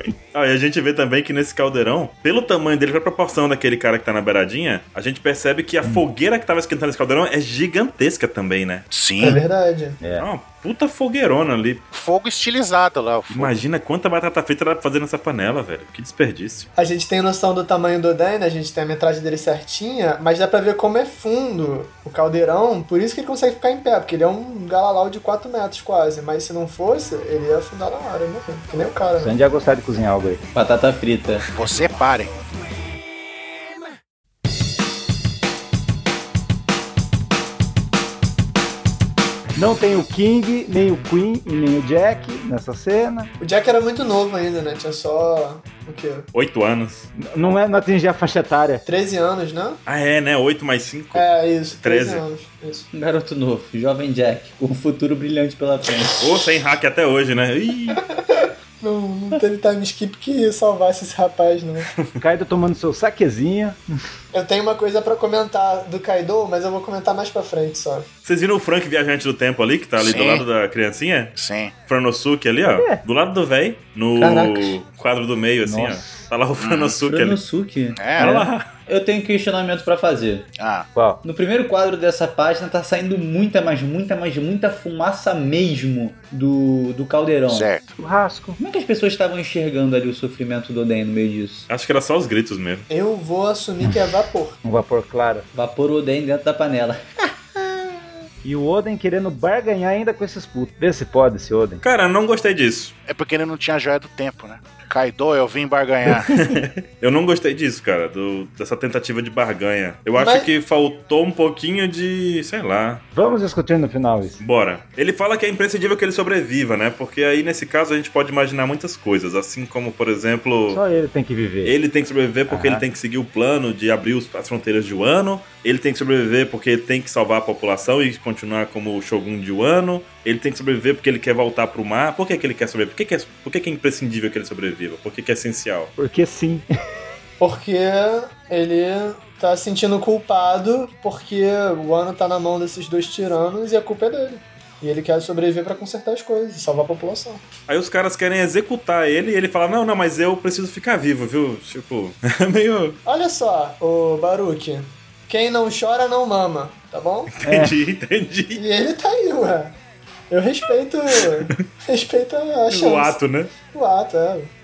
Ah, e a gente vê também que nesse caldeirão, pelo tamanho dele, pela proporção daquele cara que tá na beiradinha, a gente percebe que a fogueira que tava esquentando esse caldeirão é gigantesca também, né? É Sim. verdade. É, uma puta fogueirona ali. Fogo estilizado lá. o fogo. Imagina quanta batata frita ela tá fazendo nessa panela, velho. Que desperdício. A gente tem noção do tamanho do Oden, né? A gente tem a metragem dele certinha, mas dá pra ver como é fundo o caldeirão, por isso que ele consegue ficar em pé, porque ele é um galalau de 4 metros quase, mas se não fosse, ele ia afundar na hora, né? Que nem o cara, né? Sandy ia gostar de cozinhar algo aí. Batata frita. Você pare. Não tem o King, nem o Queen e nem o Jack nessa cena. O Jack era muito novo ainda, né? Tinha só, o quê? Oito anos. N- Não, é, não atingir a faixa etária. 13 anos, né? Ah, é, né? Oito mais cinco. É, isso, 13, 13. anos. Isso. Um garoto novo, jovem Jack, com um futuro brilhante pela frente. Ou sem hack até hoje, né? Ih, Não, não não teve time skip que salvasse esse rapaz, não. Kaido tomando seu saquezinho. Eu tenho uma coisa pra comentar do Kaido, mas eu vou comentar mais pra frente só. Vocês viram o Frank Viajante do Tempo ali, que tá ali do Sim. lado da criancinha? Sim. Franosuke ali, ó. Cadê? Do lado do véi, no Caraca. quadro do meio, assim, Nossa. ó. Tá lá o Franosuke ali. Ah, Franosuke. É, Olha lá. Eu tenho um questionamento pra fazer. Ah, Qual? No primeiro quadro dessa página tá saindo muita, mas muita, mas muita fumaça mesmo do, do Então. caldeirão. certo. Churrasco. Como é que as pessoas estavam enxergando ali o sofrimento do Oden no meio disso? Acho que era só os gritos mesmo. Eu vou assumir que é vapor. Um vapor claro. Vapor o Oden dentro da panela. E o Oden querendo barganhar ainda com esses putos. Vê se pode esse Oden. Cara, não gostei disso. É porque ele não tinha a joia do tempo, né? Kaido, eu vim barganhar. Eu não gostei disso, cara, do- dessa tentativa de barganha. Eu acho Mas- que faltou um pouquinho de, sei lá, Vamos discutir no final isso. Bora. Ele fala que é imprescindível que ele sobreviva, né? Porque aí, nesse caso, a gente pode imaginar muitas coisas. Assim como, por exemplo, Só ele tem que viver. ele tem que sobreviver porque Aham. ele tem que seguir o plano de abrir os- as fronteiras de Wano. Ele tem que sobreviver porque ele tem que salvar a população e continuar como o Shogun de Wano. Ele tem que sobreviver porque ele quer voltar pro mar. Por que, que ele quer sobreviver? Por, que, que é, por que, que é imprescindível que ele sobreviva? Por que, que é essencial? Porque sim. Porque ele tá se sentindo culpado porque o ano tá na mão desses dois tiranos e a culpa é dele. E ele quer sobreviver pra consertar as coisas e salvar a população. Aí os caras querem executar ele e ele fala: Não, não, mas eu preciso ficar vivo, viu? Tipo, é meio. Olha só, o Baruque. Quem não chora não mama, tá bom? Entendi, entendi. E ele tá aí, ué. Eu respeito. respeito a chance. O ato, né? O ato, é.